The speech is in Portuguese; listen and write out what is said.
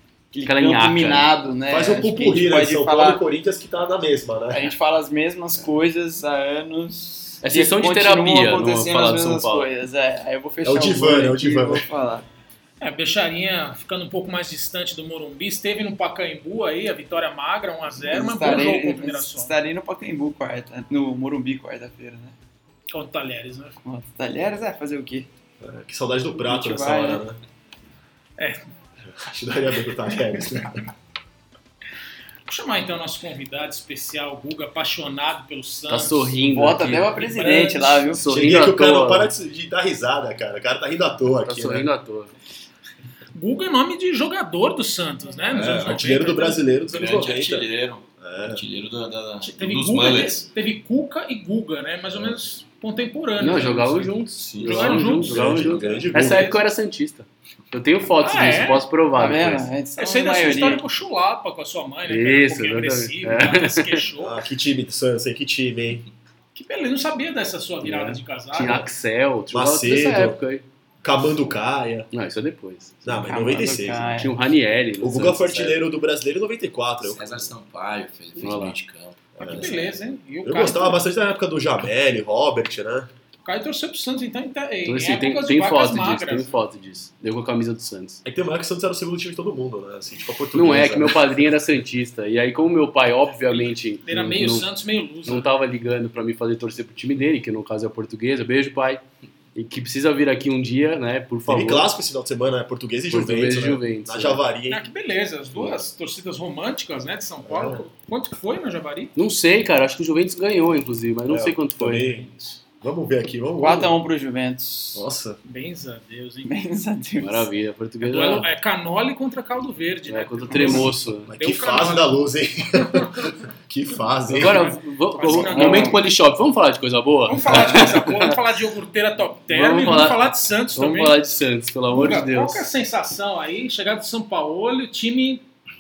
Aquele Aquela campo nhaca. minado, né? Faz um Acho que a gente pupurri, né? pode São falar- Paulo e Corinthians que tá na mesma, A né? gente fala as mesmas coisas há anos É sessão de continuam terapia, não vou acontecendo falar as do São mesmas Paulo. Coisas. É, aí eu vou fechar É o o divã, olho é o aqui e divã. Vou falar. É, a Beixarinha ficando um pouco mais distante do Morumbi, esteve no Pacaembu aí, a vitória magra, 1x0, mas bom jogo contra o Mirassol. estarei no Pacaembu quarta, no Morumbi quarta-feira, né? Contra o Talheres, né? Contra o Talheres, é fazer o quê? É, Que saudade do prato gente nessa vai, hora, né? É. Acho que daria bem pro Tajeres, né? Vou chamar então nosso convidado especial, Guga, apaixonado pelo Santos. Tá sorrindo. Bota aqui. Tá até uma presidente lá, viu? Sorrindo Cheguei à que o cara não toa. para de, de dar risada, cara. O cara tá rindo à toa Tá aqui, né? sorrindo à toa. Guga é nome de jogador do Santos, né? Nos anos É, artilheiro 90. do brasileiro dos anos Grande 90. artilheiro. É. Artilheiro da, da- da- Teve dos Guga, né? mullets. teve Cuca e Guga, né? Mais ou menos contemporâneos. É. Não, né? jogavam juntos. Sim. Jogaram juntos. Jogavam Grande, juntos. É grande é Nessa gol. época eu era Santista. Eu tenho fotos Ah, disso, é? posso Tá provar. vendo? depois. A gente tá Eu sei da na É, sua maioria. história com o Chulapa, com a sua mãe, né? Então, Isso, que era um pouquinho exatamente. agressivo, É. né? que se queixou. Ah, que time do Santos, hein? Que time, hein? Que beleza, não sabia dessa sua virada É. de casado. Tinha Axel, tinha Macedo. dessa época aí. Cabando Caia. Não, isso é depois. Não, mas Ah, 96. mano, né? cara. Tinha o Ranieri. O Guga foi artilheiro do brasileiro em 94. Eu, César Sampaio fez, fez Olha lá. meio de campo. Ah, que beleza, hein? E o eu Caio- gostava bastante da época do Jamel, Robert, né? O Caio torceu pro Santos, então, em, ta- em Então, assim, tem, épocas de tem vacas foto disso, magras. tem foto disso. Deu com a camisa do Santos. É que tem uma época que o Santos era o segundo time de todo mundo, né? Assim, tipo a portuguesa. Não é, que né? meu padrinho era Santista. E aí, como meu pai, obviamente, Ele era não- meio não- Santos, né? meio Lusa. não tava ligando pra me fazer torcer pro time dele, que no caso é a portuguesa, beijo pai, e que precisa vir aqui um dia, né, por favor. Teve clássico esse final de semana, né? Português e Portuguesa Juventus. e né? Juventus, Na né? Javari, hein? Ah, que beleza, as duas torcidas românticas, né, de São Paulo. É. Quanto que foi na Javari? é. Não sei, cara, acho que o Juventus ganhou, inclusive, mas não É, sei quanto foi. Também. Vamos ver aqui, vamos. 4x1 pro Juventus. Nossa, Bens a Deus, hein? Menos a Deus. Maravilha, a É, portuguesa duelo, é Canoli contra Caldo Verde, é, né? contra o Tremoço. mas Deu que calor. fase da luz, hein? que fase, hein? Agora, v- v- Mas, momento não. Polishop, vamos falar de coisa boa? Vamos falar de coisa boa, vamos falar de iogurteira top term Vamos e vamos falar- falar de Santos Vamos também. falar de Santos, pelo amor de Guga, Deus. Qual que é a sensação aí? Chegada do São Paulo, o time